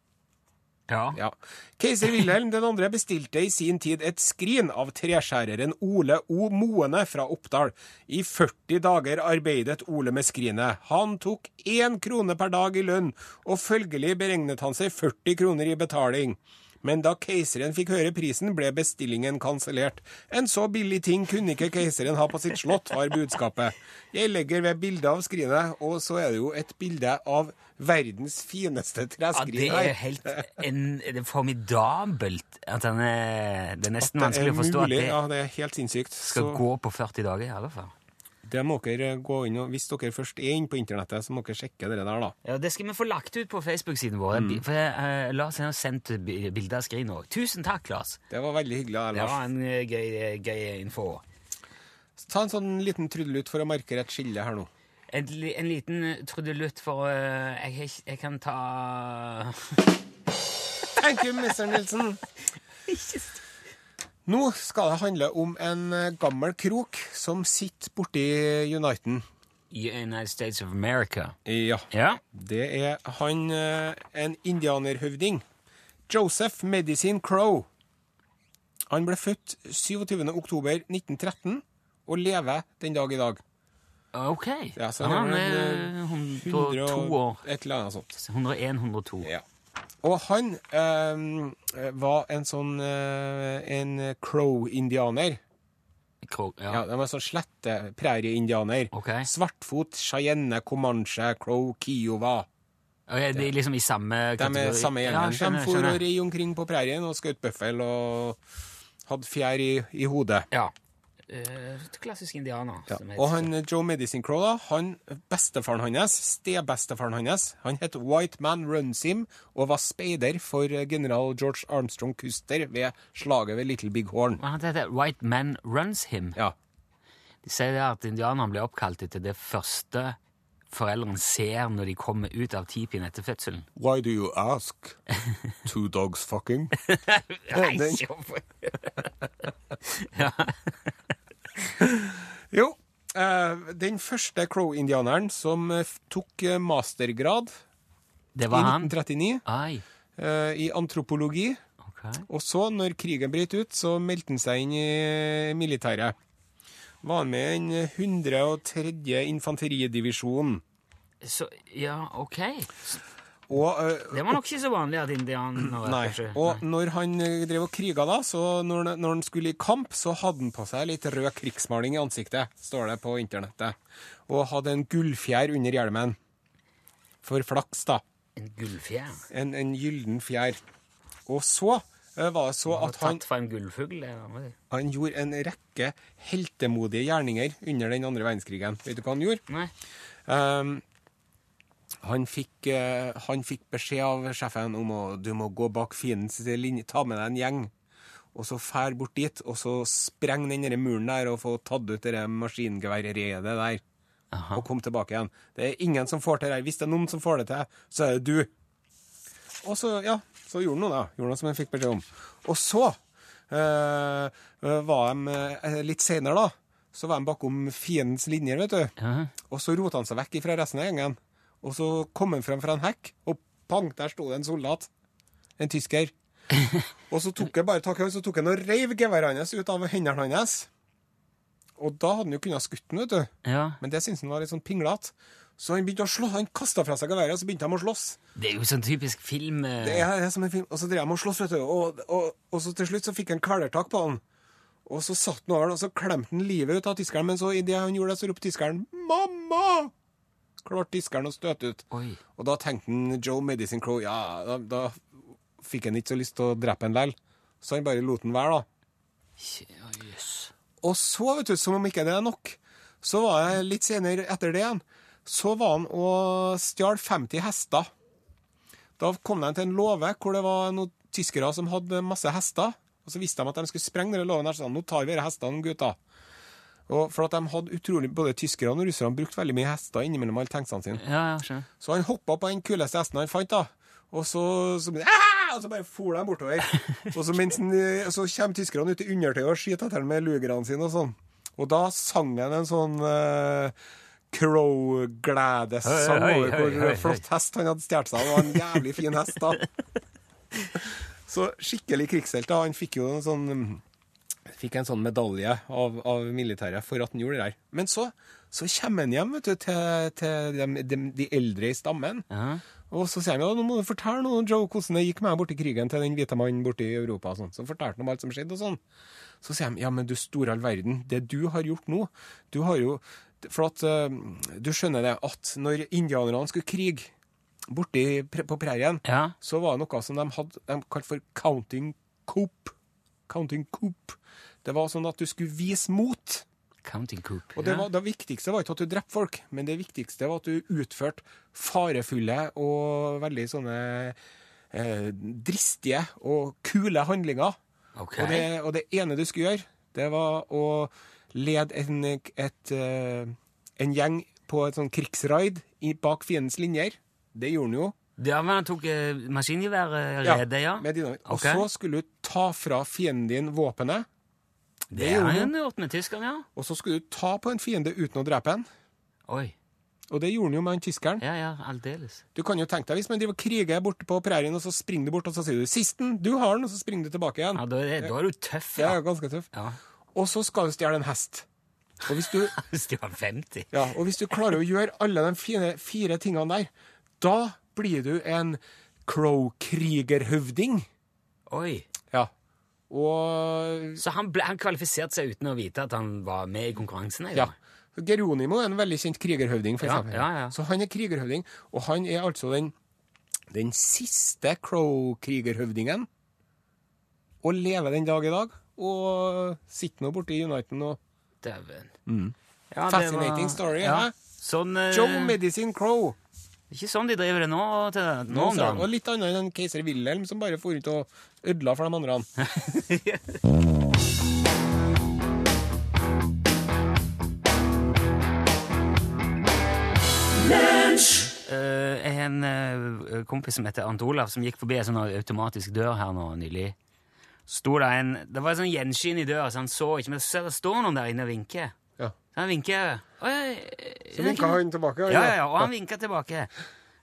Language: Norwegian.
Ja. Keiser Wilhelm 2. bestilte i sin tid et skrin av treskjæreren Ole O. Moene fra Oppdal. I 40 dager arbeidet Ole med skrinet. Han tok én krone per dag i lønn, og følgelig beregnet han seg 40 kroner i betaling. Men da keiseren fikk høre prisen, ble bestillingen kansellert. En så billig ting kunne ikke keiseren ha på sitt slott, var budskapet. Jeg legger ved bildet av skrinet, og så er det jo et bilde av verdens fineste Ja, treskrin det er jo helt en, det er formidabelt at den er, det er nesten vanskelig å forstå at mulig, altså. det Ja, det er helt sinnssykt. skal Så gå på 40 dager i alle fall. det må dere gå inn og Hvis dere først er inne på internettet, så må dere sjekke det der, da. Ja, Det skal vi få lagt ut på Facebook-siden vår. Mm. For eh, Lars har sendt bi- bilder av skrinet òg. Tusen takk, Lars. Det var veldig hyggelig av Det deg, Lars. var en eh, gøy, gøy info. Ta en sånn liten trudelutt for å markere et skille her nå. En, li- en liten trudelutt for eh, jeg, har ikke- jeg kan ta Thank you, Mr. Nilsen. Nå skal det handle om en eh, gammel krok som sitter borti Uniten. United States of America. Ja. Ja. Det er han eh, en indianerhøvding. Joseph Medicine Crow. Han ble født 27. oktober 1913 og lever den dag i dag. Ok. eh, Ja, så han har er han, 102 år. Et eller annet sånt. 101-102. Ja. Og han eh, var en sånn eh, en crow-indianer. Ja, Ja. de er sånn slette prærieindianer. Ok. Svartfot, Cheyenne, Comanche, Crow, Kiowa. Og er de liksom i samme De kategori? er samme Ja, gjengen. skjønner, de for og skjønner. ri omkring på prærien og skjøt bøffel og hadde fjær i, i hodet. Ja. Eh, klassisk indianer. som heter- Og han Joe Medicine Crow, da, han, bestefaren hans, stebestefaren hans, han het White Man Runsim og var speider for general George Armstrong Custer ved slaget ved Little Big Horn. Hva heter det? White Man Runs Him. Ja. De sier det at indianerne ble oppkalt etter det første foreldrene ser når de kommer ut av tipien etter fødselen. Why do you ask? Two dogs fucking? Nei, den- sjå- Jo, eh, den første Crow-indianeren som eh, f- tok eh, mastergrad det i var han. 1939 Ai, eh, i antropologi. ok. Og så, når krigen brøt ut, så meldte han seg inn i militæret. Var med i den 103. infanteridivisjonen. Så, ja, ok. Og, eh, Det var nok ikke så vanlig at indianere nei. kanskje- og når han eh, drev og kriga, da, så når, han- når han skulle i kamp, så hadde han på seg litt rød krigsmaling i ansiktet, står det på internettet. Og hadde en gullfjær under hjelmen. For flaks, da. En gullfjær. En, en gyllen fjær. Og så eh, var det så at han Tatt fra en gullfugl? eller noe. Han gjorde en rekke heltemodige gjerninger under den andre verdenskrigen. Vet du hva han gjorde? Nei. Ehm, han, fikk, eh, han fikk beskjed av sjefen om å du må gå bak fiendens linje, ta med deg en gjeng, og så fær bort dit, og så spreng den der muren der og få tatt ut det der maskingeværredet der, og kom tilbake igjen. Det er ingen som får til det her. Hvis det er noen som får det til, så er det du. Og så, ja, så gjorde han noe, da. Gjorde noe som han fikk beskjed om. Og så eh, var de eh, litt seinere, da. Så var de bakom fiendens linjer, vet du. Ja. Og så rota han seg vekk fra resten av gjengen. Og så kom han fram fra en hekk, og pang, der sto det en soldat. En tysker. Og så tok han bare tak i han, så tok han og reiv geværet hans ut av hendene hans. Og da hadde han jo kunnet skutt den, vet du. ja. Men det syntes han var litt sånn pinglete. Så han begynte å slå, han kasta fra seg geværet, og så begynte de å slåss. Det er jo sånn typisk film... eh, Det er, det er som en film. Og så drev de og slåss, vet du. Og, og, og så til slutt så fikk han kvelertak på han. Og så satt han over den, og så klemte han livet ut av tyskeren. Men så idet han gjorde det, så ropte tyskeren 'mamma'! Klarte tyskeren å støte ut. Oi. Og da tenkte han Joe Medicine Crow Ja, da, da fikk han ikke så lyst til å drepe han likevel. Så han bare lot han være, da. Ja, jøss. Og så, vet du, som om ikke det er nok, så var jeg litt senere etter det igjen, så var han og stjal 50 hester. Da kom de til en låve hvor det var noen tyskere som hadde masse hester, og så visste de at de skulle sprenge denne låven her, så sa de, nå tar vi disse hestene, gutta. Og for at de hadde utrolig, både tyskere og russerne brukte veldig mye hester innimellom alle tanksene sine. Ja, ja, skjønner. Så han hoppa på den kuleste hesten han fant, da. Og så, så ble det, «Ah!» og så bare for de bortover. Og så, mens han, eh, så kommer tyskerne ut i undertøyet og skyter etter ham med lugerne sine og sånn. Og da sang han en sånn eh, Crow-gledessang Hei, hei, over hvor hei, hei, hei. flott hest han hadde stjålet seg. Det var en jævlig fin hest, da. Så skikkelig krigshelt. da. Han fikk jo en sånn mm, Fikk en sånn medalje av, av militæret for at han gjorde det her. Men så, så kommer han hjem vet du, til, til dem- dem- de eldre i stammen. Ja. Og så sier han ja, nå må du fortelle noe, Joe, hvordan det gikk med deg borti krigen til den hvite mannen borti Europa. og sånn. Så fortalte han om alt som skjedde og sånn. Så sier han ja, men du store all verden, det du har gjort nå Du har jo For at eh, du skjønner det, at når indianerne skulle krige borti pre- på prærien, Ja. så var det noe som de hadde de kalte for counting coop. Counting coop. Det var sånn at du skulle vise mot. Counting Coop. Og det, ja. var, det viktigste var ikke at du drepte folk, men det viktigste var at du utførte farefulle og veldig sånne eh, dristige og kule handlinger. Ok. Og, det, og det ene du skulle gjøre, det var å lede en, et, eh, en gjeng på et sånn krigsraid i, bak fiendens linjer. Det gjorde han jo. Ja, men han tok eh, maskingeværredet, ja. Med dynamitt. Og Ok. så skulle du ta fra fienden din våpenet, Det gjorde har han. han gjort med tyskerne, ja. og så skulle du ta på en fiende uten å drepe en. Oi. Og det gjorde han jo med han tyskeren. Ja, ja, aldeles. Du kan jo tenke deg, Hvis man driver og kriger borte på prærien, og så springer du bort, og så sier du 'sisten', du har den, og så springer du tilbake igjen. Ja, da er, det- da er du tøff, Det er ja. jo ganske tøff. Ja. Og så skal du stjele en hest. Og hvis du, Hvis du har 50. ja, og hvis du klarer å gjøre alle de fine, fire tingene der, da blir du en crow-krigerhøvding. Oi. Ja. Og Så han, ble, han kvalifiserte seg uten å vite at han var med i konkurransen? Ja. Geronimo er en veldig kjent krigerhøvding, for Ja, eksempel. ja, ja. Så han er krigerhøvding, og han er altså den, den siste Crow-krigerhøvdingen, og lever den dag i dag, og sitter nå borte i Uniten og Dæven. Ja, det Mm. Fascinating story, hæ? Sånn, eh, Joe Medicine Crow! ikke sånn de driver det nå, til, nå om Så- og dagen. litt annet enn keiser Wilhelm, som bare for ut og ødela for de andre. Eh, Jeg har en eh, kompis som heter Arnt Olav, som gikk forbi en sånn automatisk dør her nå nylig. Sto det, en, det var en sånn gjensyn i døra, så han så ikke, men så ser det står noen der inne og vinker. Ja. Så han vinker. Oi, Så vinka han tilbake. Ja, ja, ja, og han vinker tilbake.